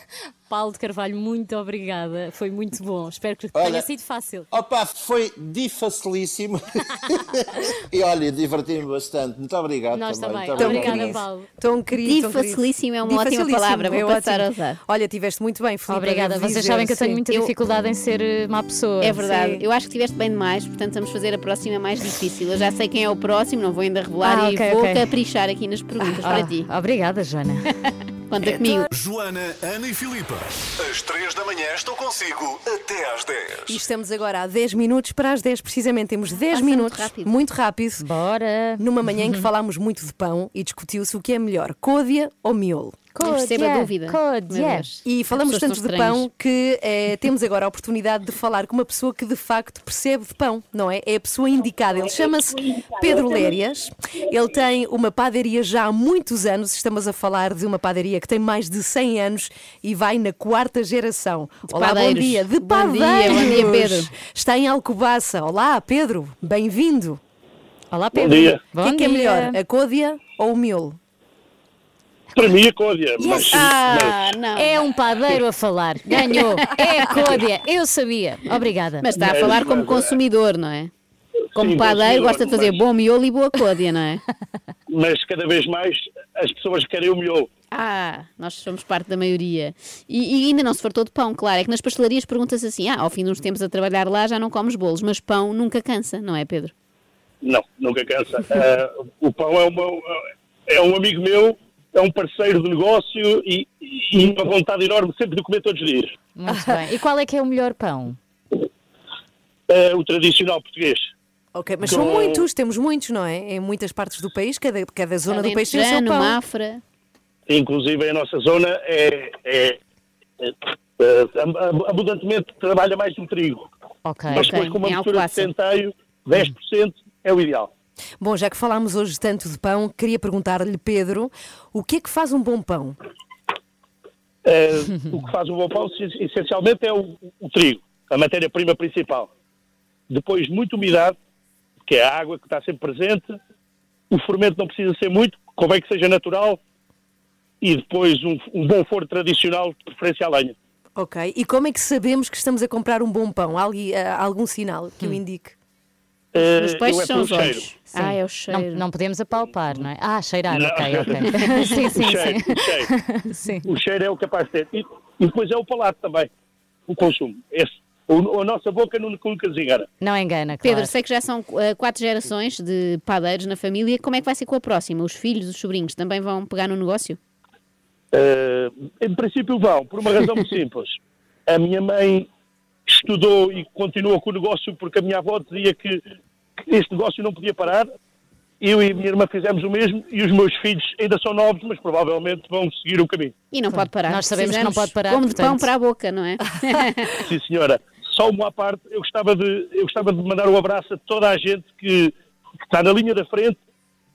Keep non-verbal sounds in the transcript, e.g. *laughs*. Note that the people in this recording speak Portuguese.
Paulo de Carvalho, muito obrigada. Foi muito bom. Espero que Olha, tenha sido fácil. Opa, foi difacilíssimo. *laughs* e olha, diverti-me bastante. Muito obrigado Nós também. também. Muito Obrigada, obrigado. Paulo. Tão querido. tão querido. Difacilíssimo é uma ótima palavra, vou é passar ótimo. a usar. Olha, tiveste muito bem, Filipe. Obrigada. Vocês dizer, sabem que eu tenho muita dificuldade em ser eh, má pessoa. É verdade. Sim. Eu acho que estiveste bem demais, portanto vamos fazer a próxima mais difícil. Eu já sei quem é o próximo, não vou ainda revelar Ah, e ok, vou ok. caprichar aqui nas perguntas Ah, para ti. Obrigada, Joana. *laughs* Conta comigo. Joana, Ana e Filipa. Às 3 da manhã estou consigo até às 10. E estamos agora a 10 minutos para as 10, precisamente. Temos 10 Passa muito minutos. rápido. Muito rápido. Bora. Numa manhã em que falámos muito de pão e discutiu-se o que é melhor, côdea ou miolo. Não percebo a dúvida. Códia. Deus. E falamos tanto de pão que eh, temos agora a oportunidade de falar com uma pessoa que de facto percebe de pão, não é? É a pessoa indicada. Ele chama-se Pedro Lérias. Ele tem uma padaria já há muitos anos. Estamos a falar de uma padaria que tem mais de 100 anos e vai na quarta geração. Olá, padeiros. bom dia. De Bom dia, padeiros. bom dia, Pedro. Está em Alcobaça. Olá, Pedro. Bem-vindo. Olá, Pedro. dia. O que é, que é Bom melhor, a côdea ou o miolo? Para mim, a Códia. Mas, Ah, mas- não. É um padeiro a falar. Ganhou. *laughs* É a Códia. Eu sabia. Obrigada. Mas está a falar como consumidor, não é? Como Sim, padeiro, gosta de fazer mas- bom miolo e boa côdea, não é? *laughs* mas cada vez mais as pessoas querem o miolo. Ah, nós somos parte da maioria. E, e ainda não se fartou de pão, claro. É que nas pastelarias pergunta-se assim: ah, ao fim de uns tempos a trabalhar lá já não comes bolos, mas pão nunca cansa, não é, Pedro? Não, nunca cansa. *laughs* Ah, o pão é, uma, é um amigo meu, é um parceiro de negócio e, e uma vontade enorme sempre de comer todos os dias. Muito bem. E qual é que é o melhor pão? Ah, o tradicional português. Ok, mas são muitos, temos muitos, não é? Em muitas partes do país, cada, cada zona do país tem o seu pão. Mafra. Inclusive a nossa zona é, é- é, ah, abundantemente trabalha mais no trigo. Ok. Mas depois com uma mistura de centeio, 10% é o ideal. Bom, já que falámos hoje tanto de pão, queria perguntar-lhe, Pedro, o que é que faz um bom pão? Eh, o que faz o bom pão, es- essencialmente, é o, o trigo, a matéria-prima principal. Depois, muita umidade, que é a água que está sempre presente. O fermento não precisa ser muito, convém que seja natural. E depois, um, um bom forno tradicional, de preferência a lenha. Ok, e como é que sabemos que estamos a comprar um bom pão? Há, ali, há algum sinal que o indique? Eh, Os peixes eu é são os cheiro. olhos. Ah, é o Não, cheiro. não podemos apalpar, não é? Ah, cheirar, Não. ok, ok. *laughs* sim, sim, o cheiro, sim. o cheiro. *laughs* Sim. O cheiro é o capaz de ter. E, e depois é o palato também, o consumo. Esse. O, a nossa boca nunca, nunca desengana. Não engana, claro. Pedro, sei que já são eh, quatro gerações de padeiros na família. Como é que vai ser com a próxima? Os filhos, os sobrinhos também vão pegar no negócio? Eh, em princípio vão, por uma razão muito *laughs* simples. A minha mãe estudou e continua com o negócio porque a minha avó dizia que, que este negócio não podia parar. Eu e a minha irmã fizemos o mesmo e os meus filhos ainda são novos, mas provavelmente vão seguir o caminho. E não pode parar. Nós sabemos que não pode parar, Como de pão portanto. para a boca, não é? *laughs* *laughs* Sim, senhora. Só uma à parte, eu gostava de, eu gostava de mandar um abraço a toda a gente que, que está na linha da frente